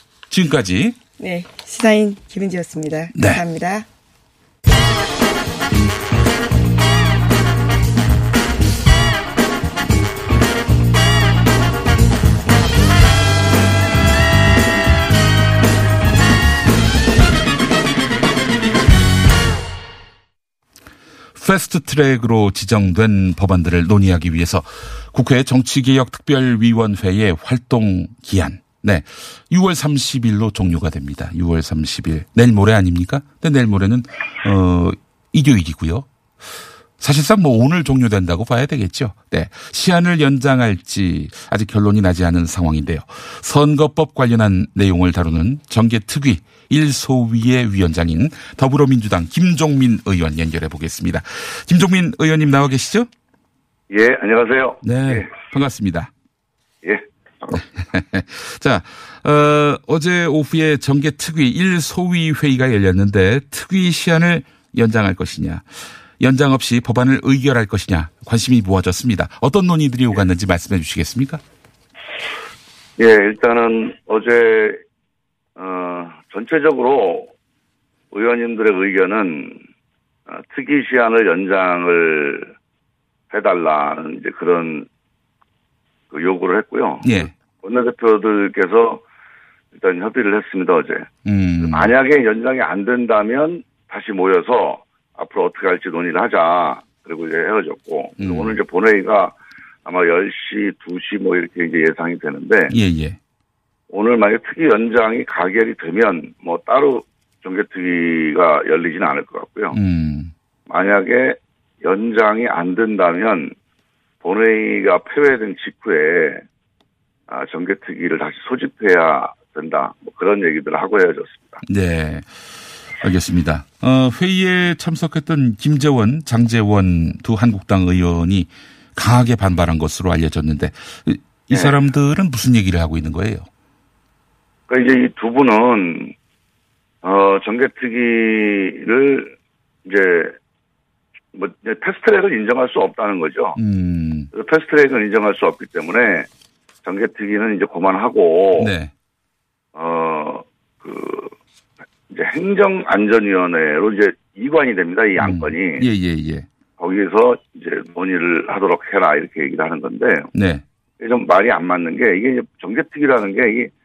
지금까지 네, 시사인 김은지였습니다. 네. 감사합니다. 패스트 트랙으로 지정된 법안들을 논의하기 위해서 국회 정치개혁특별위원회의 활동 기한 네. 6월 30일로 종료가 됩니다. 6월 30일. 내일 모레 아닙니까? 근데 내일 모레는, 어, 일요일이고요. 사실상 뭐 오늘 종료된다고 봐야 되겠죠. 네. 시한을 연장할지 아직 결론이 나지 않은 상황인데요. 선거법 관련한 내용을 다루는 정계 특위 1소위의 위원장인 더불어민주당 김종민 의원 연결해 보겠습니다. 김종민 의원님 나와 계시죠? 예, 안녕하세요. 네. 예. 반갑습니다. 예. 자, 어, 어제 오후에 정계 특위 1소위 회의가 열렸는데 특위 시한을 연장할 것이냐, 연장 없이 법안을 의결할 것이냐 관심이 모아졌습니다. 어떤 논의들이 오갔는지 말씀해 주시겠습니까? 예, 일단은 어제 어, 전체적으로 의원님들의 의견은 어, 특위 시한을 연장을 해달라는 이제 그런 그 요구를 했고요. 예. 원내대표들께서 일단 협의를 했습니다 어제. 음. 만약에 연장이 안 된다면 다시 모여서 앞으로 어떻게 할지 논의를 하자. 그리고 이제 헤어졌고 음. 오늘 이제 본회의가 아마 10시, 2시 뭐 이렇게 이제 예상이 되는데 예, 예. 오늘 만약 특위 연장이 가결이 되면 뭐 따로 정개특위가 열리지는 않을 것 같고요. 음. 만약에 연장이 안 된다면 본회의가 폐회된 직후에 아, 정개특위를 다시 소집해야 된다. 뭐 그런 얘기들을 하고 헤어졌습니다. 네. 알겠습니다. 어, 회의에 참석했던 김재원, 장재원 두 한국당 의원이 강하게 반발한 것으로 알려졌는데 이- 이 네. 사람들은 무슨 얘기를 하고 있는 거예요? 그러니까 이제 이 두 분은 어 정개특위를 이제 뭐 패스트트랙을 인정할 수 없다는 거죠. 음. 패스트트랙을 인정할 수 없기 때문에 정개특위는 이제 그만하고 네. 어그 이제 행정안전위원회로 이제 이관이 됩니다. 이 안건이 예, 예, 예. 거기서 이제 논의를 하도록 해라 이렇게 얘기를 하는 건데 네. 좀 말이 안 맞는 게 이게 정개특위라는 게 이게